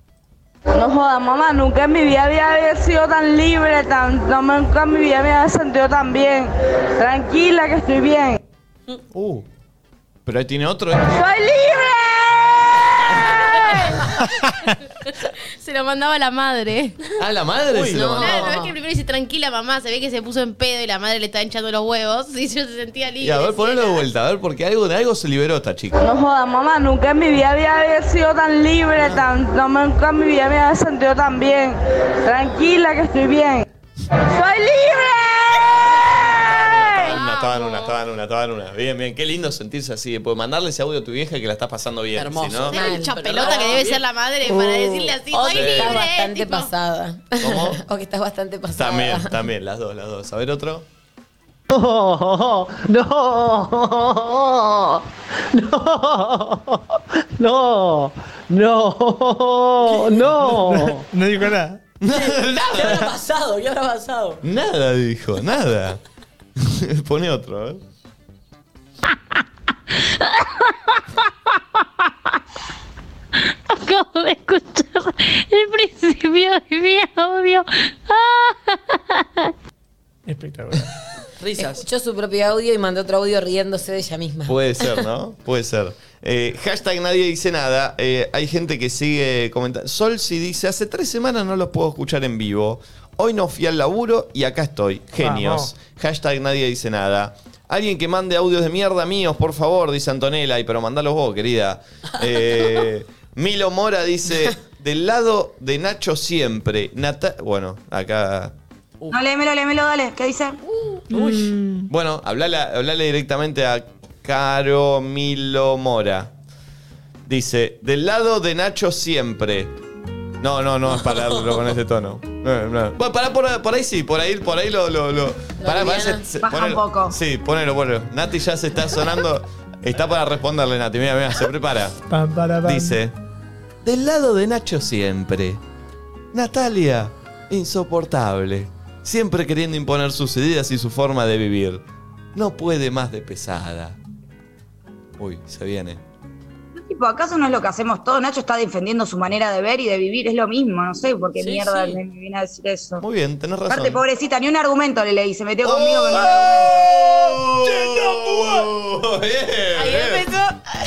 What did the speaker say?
No jodas, mamá, nunca en mi vida había había sido tan libre, tan, no, nunca en mi vida me había sentido tan bien. Tranquila, que estoy bien. Mm. Uh. Pero ahí tiene otro. ¿eh? ¡Soy libre! Se lo mandaba la madre. Ah, la madre se lo mandó. Claro, es que primero dice tranquila mamá, se ve que se puso en pedo y la madre le estaba hinchando los huevos y yo se sentía libre. Y a ver, ponelo de vuelta, a ver, porque algo, de algo se liberó esta chica. No jodas, mamá, nunca en mi vida había había sido tan libre, tan, no, nunca en mi vida me había sentido tan bien. Tranquila, que estoy bien. ¡Soy libre! Una, estaba en una, estaba en una, estaba en una. Bien, bien, qué lindo sentirse así. Después mandarle ese audio a tu vieja que la estás pasando bien. Hermoso. si no- Era el chapelota que debe ser la madre para decirle así, O soy Uh, que Eh, estás libre. bastante tipo. pasada. o que estás bastante pasada. También, también, las dos, las dos. A ver otro. No, no, no, no, no. No dijo nada. ¿Qué habrá pasado? ¿Qué habrá pasado? Nada dijo, nada. Pone otro, a ver. Acabo de escuchar el principio de mi audio. Espectacular. Risas. Escuchó su propio audio y mandó otro audio riéndose de ella misma. Puede ser, ¿no? Puede ser. Eh, hashtag nadie dice nada. Eh, hay gente que sigue comentando. Sol si dice, hace tres semanas no los puedo escuchar en vivo. Hoy no fui al laburo y acá estoy. Genios. Vamos. Hashtag nadie dice nada. Alguien que mande audios de mierda míos, por favor, dice Antonella. Y pero mandalos vos, querida. Eh, Milo Mora dice, del lado de Nacho siempre. Nata- bueno, acá... No, léemelo, léemelo, dale. ¿Qué dice? Uh. Mm. Bueno, hablale, hablale directamente a Caro Milo Mora. Dice, del lado de Nacho siempre. No, no, no, es para hablarlo con este tono. No, no. Bueno, pará, por, por ahí sí, por ahí, por ahí lo... lo, lo- pará, pará, se- se- Baja un ponelo. poco. Sí, ponelo, ponelo. Nati ya se está sonando. Está para responderle, Nati. Mira, mira, se prepara. Pam, para, pam. Dice, del lado de Nacho siempre. Natalia, insoportable. Siempre queriendo imponer sus ideas y su forma de vivir. No puede más de pesada. Uy, se viene. Tipo, ¿acaso no es lo que hacemos todos? Nacho está defendiendo su manera de ver y de vivir, es lo mismo, no sé por qué Sí, mierda sí. me me viene a decir eso. Muy bien, tenés razón. Aparte, pobrecita, ni un argumento le leí, se metió conmigo con un Oh, bien, bien, bien,